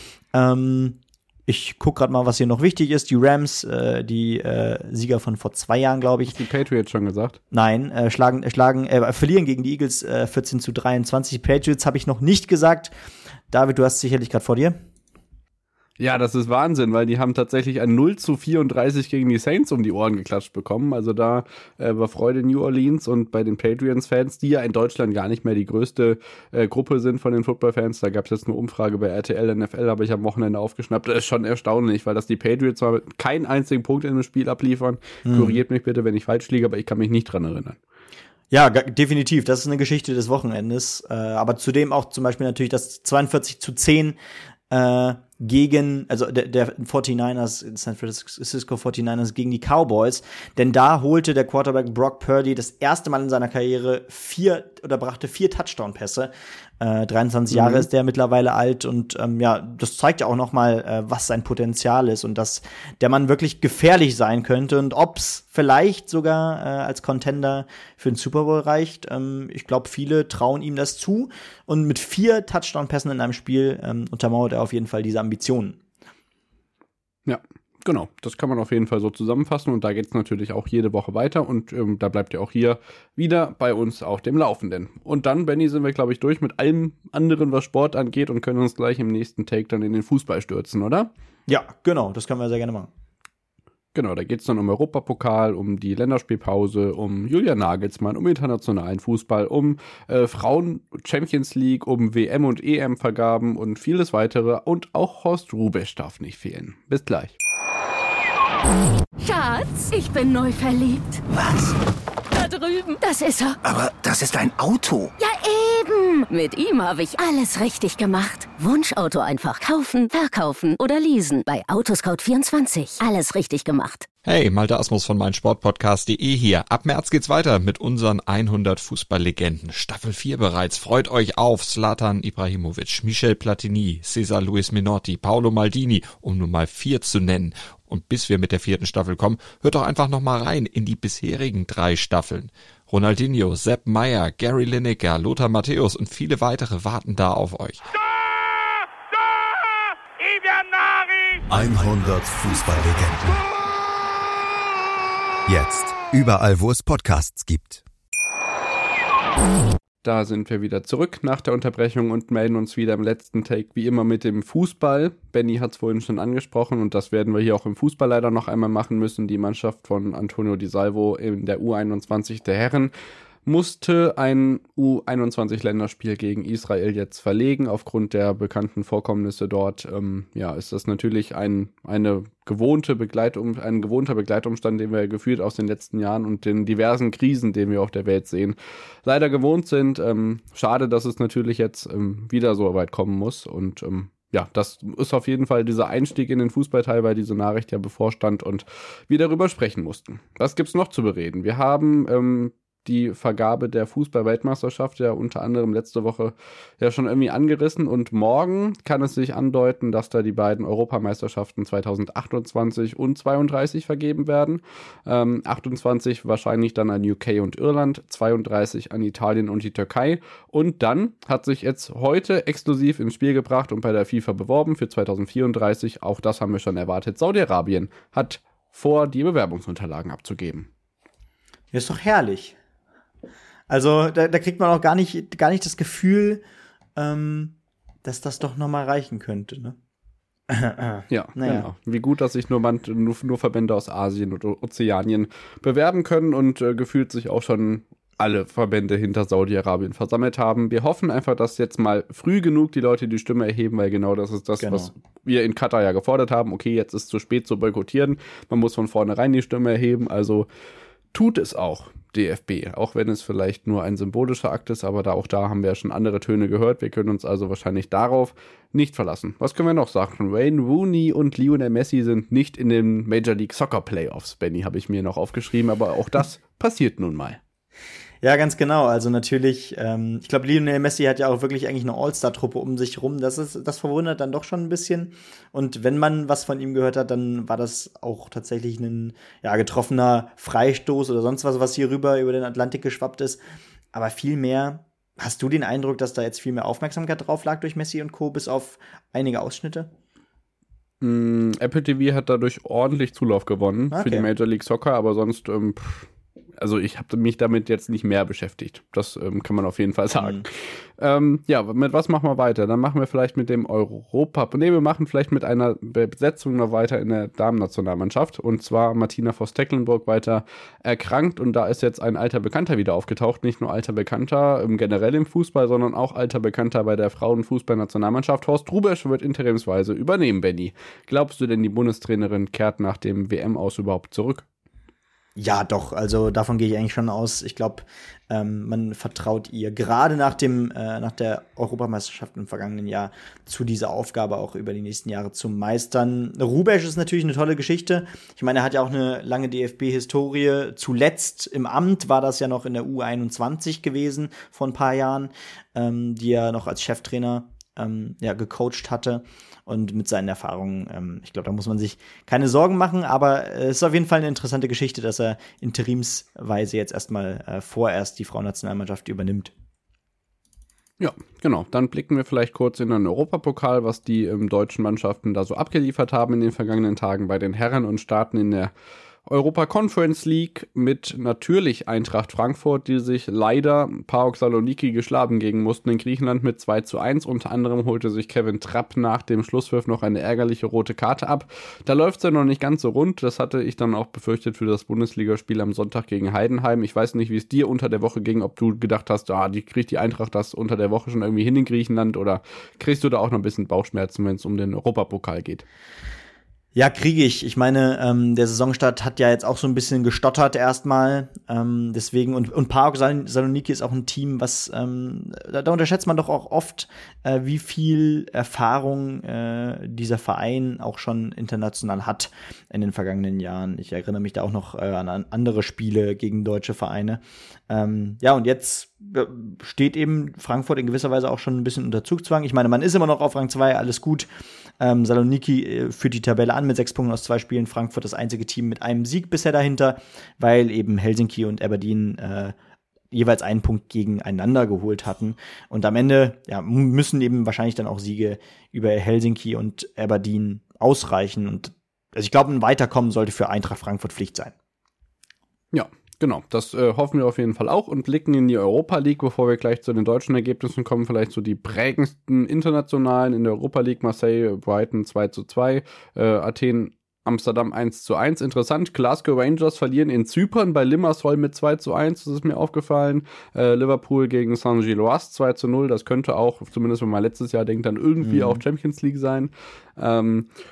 Ähm, ich guck gerade mal, was hier noch wichtig ist. Die Rams, äh, die äh, Sieger von vor zwei Jahren, glaube ich. Hast du die Patriots schon gesagt? Nein, äh, schlagen, äh, schlagen, äh, verlieren gegen die Eagles äh, 14 zu 23. Patriots habe ich noch nicht gesagt. David, du hast sicherlich gerade vor dir. Ja, das ist Wahnsinn, weil die haben tatsächlich ein 0 zu 34 gegen die Saints um die Ohren geklatscht bekommen. Also da äh, war Freude in New Orleans und bei den Patriots-Fans, die ja in Deutschland gar nicht mehr die größte äh, Gruppe sind von den Football-Fans. Da gab es jetzt eine Umfrage bei RTL, NFL, habe ich am Wochenende aufgeschnappt. Das ist schon erstaunlich, weil das die Patriots zwar keinen einzigen Punkt in dem Spiel abliefern. Korrigiert mich bitte, wenn ich falsch liege, aber ich kann mich nicht dran erinnern. Ja, definitiv. Das ist eine Geschichte des Wochenendes. Äh, aber zudem auch zum Beispiel natürlich das 42 zu 10 äh, gegen, also der, der 49ers, San Francisco 49ers gegen die Cowboys. Denn da holte der Quarterback Brock Purdy das erste Mal in seiner Karriere vier oder brachte vier Touchdown-Pässe. Äh, 23 Jahre ist der mittlerweile alt und ähm, ja, das zeigt ja auch noch mal, äh, was sein Potenzial ist und dass der Mann wirklich gefährlich sein könnte und ob's vielleicht sogar äh, als Contender für den Super Bowl reicht. Ähm, ich glaube, viele trauen ihm das zu und mit vier Touchdown-Pässen in einem Spiel ähm, untermauert er auf jeden Fall diese Ambitionen. Ja, genau. Das kann man auf jeden Fall so zusammenfassen und da geht's natürlich auch jede Woche weiter und ähm, da bleibt ihr auch hier wieder bei uns auf dem Laufenden. Und dann, Benny, sind wir, glaube ich, durch mit allem anderen, was Sport angeht und können uns gleich im nächsten Take dann in den Fußball stürzen, oder? Ja, genau, das können wir sehr gerne machen. Genau, da geht's dann um Europapokal, um die Länderspielpause, um Julia Nagelsmann, um internationalen Fußball, um äh, Frauen Champions League, um WM und EM-Vergaben und vieles weitere. Und auch Horst Rubesch darf nicht fehlen. Bis gleich. Schatz, ich bin neu verliebt. Was? Drüben. Das ist er. Aber das ist ein Auto. Ja, eben. Mit ihm habe ich alles richtig gemacht. Wunschauto einfach kaufen, verkaufen oder leasen. Bei Autoscout24. Alles richtig gemacht. Hey, Malte Asmus von meinsportpodcast.de hier. Ab März geht's weiter mit unseren 100 Fußballlegenden. Staffel 4 bereits. Freut euch auf Zlatan Ibrahimovic, Michel Platini, Cesar Luis Minotti, Paolo Maldini, um nur mal vier zu nennen. Und bis wir mit der vierten Staffel kommen, hört doch einfach noch mal rein in die bisherigen drei Staffeln. Ronaldinho, Sepp Meyer, Gary Lineker, Lothar Matthäus und viele weitere warten da auf euch. 100 Fußballlegenden. Jetzt überall, wo es Podcasts gibt. Da sind wir wieder zurück nach der Unterbrechung und melden uns wieder im letzten Take wie immer mit dem Fußball. Benny hat es vorhin schon angesprochen und das werden wir hier auch im Fußball leider noch einmal machen müssen. Die Mannschaft von Antonio Di Salvo in der U21 der Herren musste ein U21-Länderspiel gegen Israel jetzt verlegen. Aufgrund der bekannten Vorkommnisse dort, ähm, ja, ist das natürlich ein, eine gewohnte Begleitum, ein gewohnter Begleitumstand, den wir gefühlt aus den letzten Jahren und den diversen Krisen, den wir auf der Welt sehen, leider gewohnt sind. Ähm, schade, dass es natürlich jetzt ähm, wieder so weit kommen muss und ähm, ja, das ist auf jeden Fall dieser Einstieg in den Fußballteil, weil diese Nachricht ja bevorstand und wir darüber sprechen mussten. Was gibt's noch zu bereden? Wir haben ähm, die Vergabe der Fußball-Weltmeisterschaft ja unter anderem letzte Woche ja schon irgendwie angerissen und morgen kann es sich andeuten, dass da die beiden Europameisterschaften 2028 und 32 vergeben werden. Ähm, 28 wahrscheinlich dann an UK und Irland, 32 an Italien und die Türkei und dann hat sich jetzt heute exklusiv ins Spiel gebracht und bei der FIFA beworben für 2034, auch das haben wir schon erwartet, Saudi-Arabien hat vor, die Bewerbungsunterlagen abzugeben. Ist doch herrlich. Also da, da kriegt man auch gar nicht, gar nicht das Gefühl, ähm, dass das doch noch mal reichen könnte. Ne? Ja, Naja. genau. Wie gut, dass sich nur, man, nur, nur Verbände aus Asien und Ozeanien bewerben können und äh, gefühlt sich auch schon alle Verbände hinter Saudi-Arabien versammelt haben. Wir hoffen einfach, dass jetzt mal früh genug die Leute die Stimme erheben, weil genau das ist das, Genau. was wir in Katar ja gefordert haben. Okay, jetzt ist zu spät zu boykottieren. Man muss von vornherein die Stimme erheben. Also tut es auch, DFB. Auch wenn es vielleicht nur ein symbolischer Akt ist, aber da auch da haben wir ja schon andere Töne gehört. Wir können uns also wahrscheinlich darauf nicht verlassen. Was können wir noch sagen? Wayne Rooney und Lionel Messi sind nicht in den Major League Soccer Playoffs. Benny habe ich mir noch aufgeschrieben, aber auch das passiert nun mal. Ja, ganz genau. Also natürlich, ähm, ich glaube, Lionel Messi hat ja auch wirklich eigentlich eine All-Star-Truppe um sich rum. Das ist, das verwundert dann doch schon ein bisschen. Und wenn man was von ihm gehört hat, dann war das auch tatsächlich ein ja, getroffener Freistoß oder sonst was, was hier rüber über den Atlantik geschwappt ist. Aber viel mehr, hast du den Eindruck, dass da jetzt viel mehr Aufmerksamkeit drauf lag durch Messi und Co., bis auf einige Ausschnitte? Mm, Apple TV hat dadurch ordentlich Zulauf gewonnen für Okay. die Major League Soccer, aber sonst, ähm, pff, also ich habe mich damit jetzt nicht mehr beschäftigt. Das ähm, kann man auf jeden Fall sagen. Mhm. Ähm, ja, mit was machen wir weiter? Dann machen wir vielleicht mit dem Europa. Nee, wir machen vielleicht mit einer Besetzung noch weiter in der Damen-Nationalmannschaft. Und zwar Martina Voss-Tecklenburg weiter erkrankt. Und da ist jetzt ein alter Bekannter wieder aufgetaucht. Nicht nur alter Bekannter ähm, generell im Fußball, sondern auch alter Bekannter bei der Frauenfußballnationalmannschaft. Horst Rubesch wird interimsweise übernehmen, Benny. Glaubst du denn, die Bundestrainerin kehrt nach dem WM-Aus überhaupt zurück? Ja, doch. Also davon gehe ich eigentlich schon aus. Ich glaube, ähm, man vertraut ihr gerade nach dem äh, nach der Europameisterschaft im vergangenen Jahr zu dieser Aufgabe auch über die nächsten Jahre zu meistern. Rubesch ist natürlich eine tolle Geschichte. Ich meine, er hat ja auch eine lange DFB-Historie. Zuletzt im Amt war das ja noch in der U21 gewesen vor ein paar Jahren, ähm, die er noch als Cheftrainer ähm, ja, gecoacht hatte und mit seinen Erfahrungen, ähm, ich glaube, da muss man sich keine Sorgen machen, aber äh, es ist auf jeden Fall eine interessante Geschichte, dass er interimsweise jetzt erstmal äh, vorerst die Frauennationalmannschaft übernimmt. Ja, genau. Dann blicken wir vielleicht kurz in den Europapokal, was die ähm, deutschen Mannschaften da so abgeliefert haben in den vergangenen Tagen bei den Herren und starten in der Europa Conference League mit natürlich Eintracht Frankfurt, die sich leider PAOK Saloniki geschlagen gegen mussten in Griechenland mit 2 zu 1. Unter anderem holte sich Kevin Trapp nach dem Schlusspfiff noch eine ärgerliche rote Karte ab. Da läuft es ja noch nicht ganz so rund. Das hatte ich dann auch befürchtet für das Bundesligaspiel am Sonntag gegen Heidenheim. Ich weiß nicht, wie es dir unter der Woche ging, ob du gedacht hast, ah, die kriegt die Eintracht das unter der Woche schon irgendwie hin in Griechenland oder kriegst du da auch noch ein bisschen Bauchschmerzen, wenn es um den Europapokal geht? Ja, kriege ich. Ich meine, ähm, der Saisonstart hat ja jetzt auch so ein bisschen gestottert erstmal. Ähm, deswegen, und, und PAOK Saloniki ist auch ein Team, was, ähm, da, da unterschätzt man doch auch oft, äh, wie viel Erfahrung äh, dieser Verein auch schon international hat in den vergangenen Jahren. Ich erinnere mich da auch noch äh, an andere Spiele gegen deutsche Vereine. Ähm, ja, und jetzt äh, steht eben Frankfurt in gewisser Weise auch schon ein bisschen unter Zugzwang. Ich meine, man ist immer noch auf Rang 2, alles gut. Ähm, Saloniki äh, führt die Tabelle an mit sechs Punkten aus zwei Spielen. Frankfurt das einzige Team mit einem Sieg bisher dahinter, weil eben Helsinki und Aberdeen äh, jeweils einen Punkt gegeneinander geholt hatten. Und am Ende ja, müssen eben wahrscheinlich dann auch Siege über Helsinki und Aberdeen ausreichen. Und also ich glaube, ein Weiterkommen sollte für Eintracht Frankfurt Pflicht sein. Ja, Genau, das äh, hoffen wir auf jeden Fall auch und blicken in die Europa League, bevor wir gleich zu den deutschen Ergebnissen kommen. Vielleicht so die prägendsten internationalen in der Europa League. Marseille, Brighton 2 zu 2, äh, Athen, Amsterdam 1 zu 1. Interessant, Glasgow Rangers verlieren in Zypern bei Limassol mit 2 zu 1, das ist mir aufgefallen. Äh, Liverpool gegen Saint-Gilloise 2 zu 0, das könnte auch, zumindest wenn man letztes Jahr denkt, dann irgendwie mhm. auch Champions League sein. Ähm,